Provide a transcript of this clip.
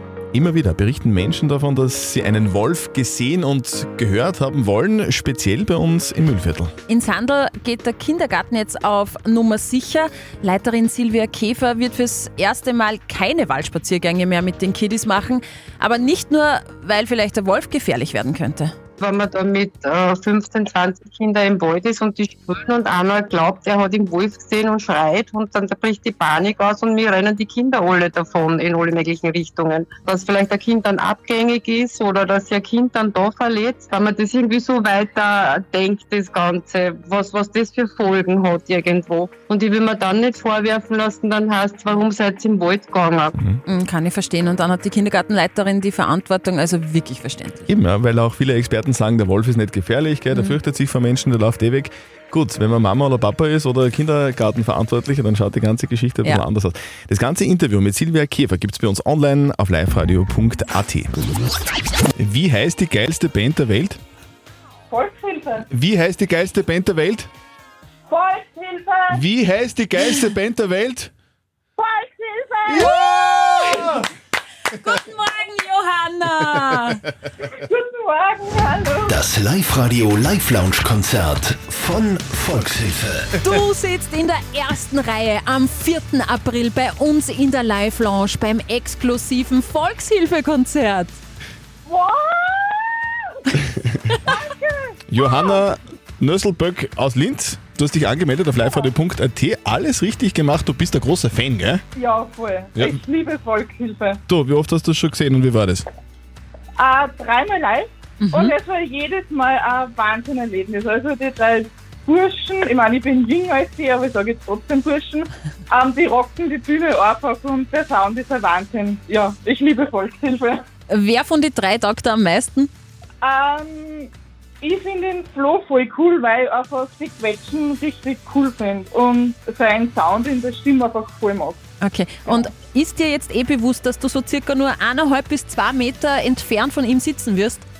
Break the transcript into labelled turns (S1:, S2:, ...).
S1: Immer wieder berichten Menschen davon, dass sie einen Wolf gesehen und gehört haben wollen, speziell bei uns im Müllviertel.
S2: In Sandl geht der Kindergarten jetzt auf Nummer sicher. Leiterin Silvia Käfer wird fürs erste Mal keine Waldspaziergänge mehr mit den Kiddies machen. Aber nicht nur, weil vielleicht der Wolf gefährlich werden könnte.
S3: Wenn man da mit äh, 15, 20 Kindern im Wald ist und die spielen und einer glaubt, er hat den Wolf gesehen und schreit und dann bricht die Panik aus und mir rennen die Kinder alle davon in alle möglichen Richtungen. Dass vielleicht ein Kind dann abgängig ist oder dass ein Kind dann da verletzt, wenn man das irgendwie so weiter denkt, das Ganze, was, was das für Folgen hat irgendwo. Und ich will mir dann nicht vorwerfen lassen, dann heißt warum seid ihr im Wald gegangen?
S2: Mm, Kann ich verstehen. Und dann hat die Kindergartenleiterin die Verantwortung, also wirklich verständlich.
S1: Eben, ja, weil auch viele Experten sagen, der Wolf ist nicht gefährlich, gell, der fürchtet sich vor Menschen, der läuft eh weg. Gut, wenn man Mama oder Papa ist oder Kindergartenverantwortlicher, dann schaut die ganze Geschichte ein bisschen
S2: Ja.
S1: anders aus. Das ganze Interview mit Silvia Käfer gibt es bei uns online auf liveradio.at. Wie heißt die geilste Band der Welt?
S4: Volkshilfe!
S1: Wie heißt die geilste Band der Welt?
S4: Volkshilfe!
S1: Wie heißt die geilste Band der Welt?
S4: Volkshilfe!
S1: Ja!
S2: Guten Morgen, Johanna!
S4: Guten Morgen, hallo!
S5: Das Live-Radio Live-Lounge-Konzert von Volkshilfe.
S2: Du sitzt in der ersten Reihe am 4. April bei uns in der Live-Lounge beim exklusiven Volkshilfekonzert.
S4: Wow!
S1: Johanna Nösselböck aus Linz. Du hast dich angemeldet auf liveradio.at. Alles richtig gemacht. Du bist ein großer Fan, gell?
S4: Ja, voll.
S1: Ja.
S4: Ich liebe Volkshilfe.
S1: Du, wie oft hast du das schon gesehen und wie war das?
S4: Äh, dreimal live und es war jedes Mal ein Wahnsinnerlebnis. Also die drei Burschen, ich meine, ich bin jünger als die, aber ich sage jetzt trotzdem Burschen, ähm, die rocken die Bühne einfach und der Sound ist ein Wahnsinn. Ja, ich liebe Volkshilfe.
S2: Wer von den drei taugt da am meisten?
S4: Ähm, ich finde den Flo voll cool, weil ich einfach die Quetschen richtig cool finde und seinen Sound in der Stimme einfach voll mag.
S2: Okay. Und ist dir jetzt eh bewusst, dass du so circa nur eineinhalb bis zwei Meter entfernt von ihm sitzen wirst?